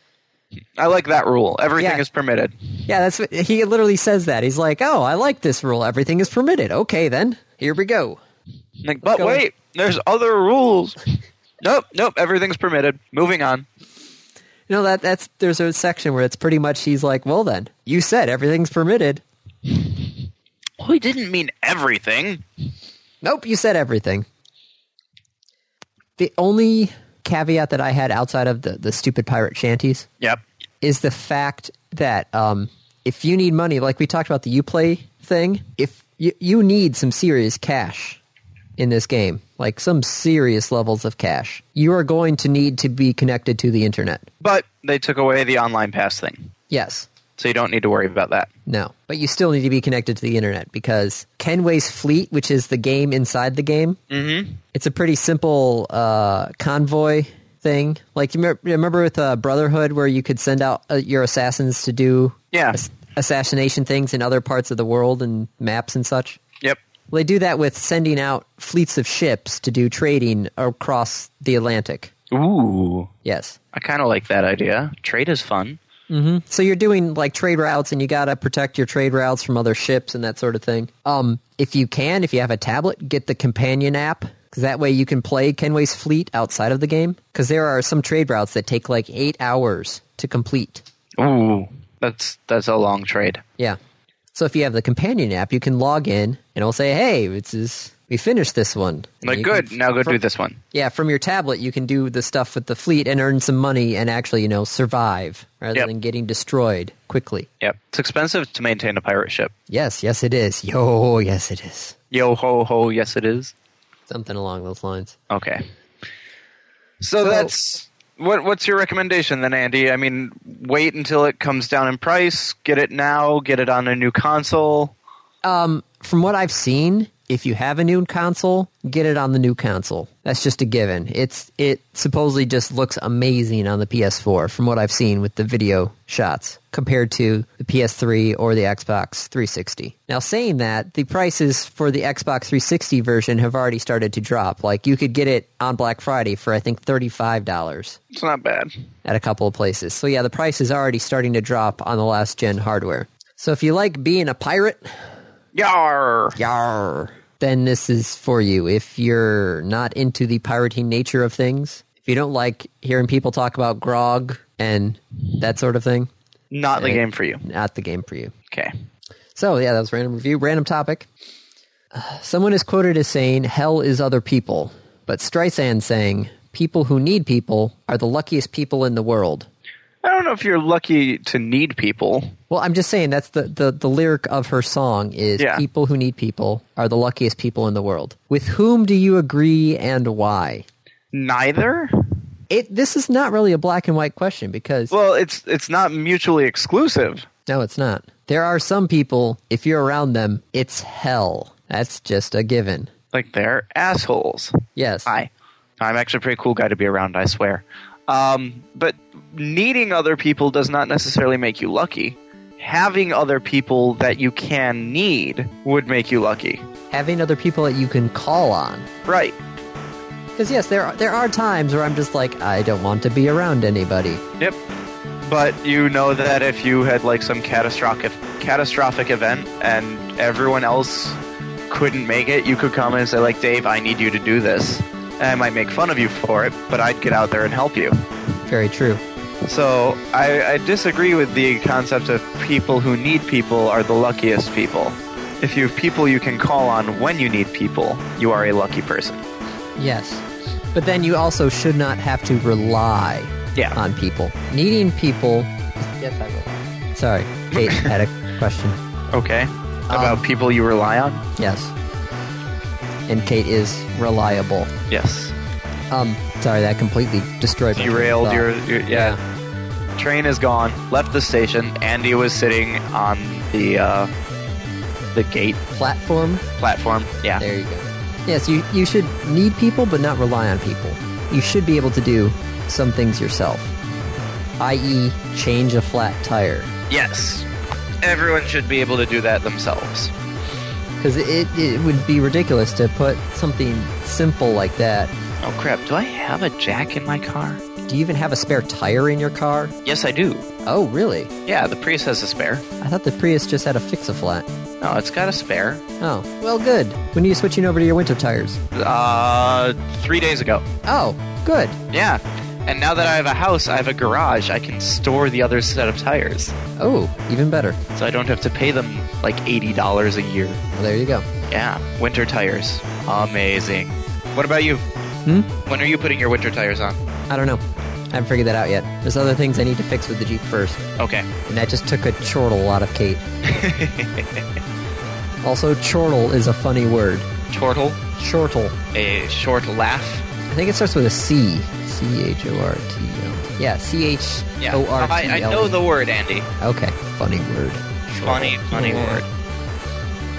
I like that rule. Everything Yeah. is permitted. Yeah, that's what, he literally says that. He's like, oh, I like this rule. Everything is permitted. Okay, then here we go. Like, but go. wait, there's other rules. nope, nope, everything's permitted. Moving on. You know that that's there's a section where it's pretty much he's like, well, then you said everything's permitted. Well, he Oh, didn't mean everything. Nope, you said everything. The only caveat that I had outside of the, the stupid pirate shanties Yep. is the fact that um, if you need money, like we talked about the Uplay thing, if you, you need some serious cash in this game, like some serious levels of cash, you are going to need to be connected to the internet. But they took away the online pass thing. Yes. So you don't need to worry about that. No, but you still need to be connected to the internet because Kenway's Fleet, which is the game inside the game, mm-hmm. it's a pretty simple uh, convoy thing. Like you remember, remember with uh, Brotherhood, where you could send out uh, your assassins to do Yeah. ass- assassination things in other parts of the world and maps and such. Yep. Well, they do that with sending out fleets of ships to do trading across the Atlantic. Ooh. Yes. I kind of like that idea. Trade is fun. So you're doing like trade routes, and you gotta protect your trade routes from other ships and that sort of thing. Um, if you can, if you have a tablet, get the companion app 'cause that way you can play Kenway's fleet outside of the game. Because there are some trade routes that take like eight hours to complete. Ooh. That's that's a long trade. Yeah. So if you have the companion app, you can log in, and it'll say, "Hey, it's is we finished this one." And Like you good. can- Now go do this one. yeah, from your tablet, you can do the stuff with the fleet and earn some money and actually, you know, survive rather Yep. than getting destroyed quickly. Yep. It's expensive to maintain a pirate ship. Yes, yes, it is. Yo, yes, it is. Yo ho ho. Yes, it is. Something along those lines. Okay. So, So- that's what what's your recommendation then Andy? I mean, wait until it comes down in price, get it now, get it on a new console. From what I've seen, if you have a new console, get it on the new console. That's just a given. It's it supposedly just looks amazing on the PS4 from what I've seen with the video shots compared to the PS3 or the Xbox 360. Now saying that, the prices for the Xbox 360 version have already started to drop. Like you could get it on Black Friday for I think $35 It's not bad. at a couple of places. So yeah, the price is already starting to drop on the last gen hardware. So if you like being a pirate, Yar. Yarr. Then this is for you. If you're not into the pirating nature of things, if you don't like hearing people talk about grog and that sort of thing, Not the game for you. not the game for you. Okay. So, yeah, that was random review, random topic. Uh, Someone is quoted as saying, Hell is other people. But Streisand saying, People who need people are the luckiest people in the world. I don't know if you're lucky to need people. Well, I'm just saying that's the, the, the lyric of her song is Yeah. people who need people are the luckiest people in the world. With whom do you agree and why? Neither. It this is not really a black and white question because Well, it's it's not mutually exclusive. no, it's not. There are some people if you're around them, it's hell. That's just a given. Like they're assholes. Yes. Hi. I'm actually a pretty cool guy to be around, I swear. Um, but needing other people does not necessarily make you lucky. Having other people that you can need would make you lucky. Having other people that you can call on. Right. Cuz yes, there are, there are times where I'm just like I don't want to be around anybody. Yep. But you know that if you had like some catastrophic catastrophic event and everyone else couldn't make it, you could come and say like, "Dave, I need you to do this." And I might make fun of you for it, but I'd get out there and help you. Very true. So I, I disagree with the concept of people who need people are the luckiest people. If you have people you can call on when you need people, you are a lucky person. Yes. But then you also should not have to rely Yeah. on people. Needing people. Yes, I will. Sorry, Kate had a question. Okay. About people you rely on? Yes. And Kate is reliable. Yes. Um, sorry, that completely destroyed my train of Derailed thought. your, your yeah. Train is gone. Left the station. Andy was sitting on the uh, the gate platform. platform. Yeah. There you go. Yes, you, you should need people, but not rely on people. You should be able to do some things yourself, i.e., change a flat tire. Yes. Everyone should be able to do that themselves. Because it, it would be ridiculous to put something simple like that. Oh crap! Do I have a jack in my car? Do you even have a spare tire in your car? Yes, I do. Oh, really? Yeah, the Prius has a spare. I thought the Prius just had a fix a flat. No, it's got a spare. Oh, well, good. When are you switching over to your winter tires? Uh, three days ago. Oh, good. Yeah. And now that I have a house, I have a garage. I can store the other set of tires, Oh, even better. so I don't have to pay them like eighty dollars a year. Well, there you go. Yeah, winter tires, amazing. What about you? Hmm? When are you putting your winter tires on? I don't know. I haven't figured that out yet. There's other things I need to fix with the Jeep first, Okay. and that just took a chortle out of Kate. also, chortle is a funny word. Chortle, Chortle. a short laugh. I think it starts with a C. C H O R T L. Yeah, C H Yeah. O R T L. E. I, I know the word, Andy. Okay, funny word. Funny, funny Yeah. word.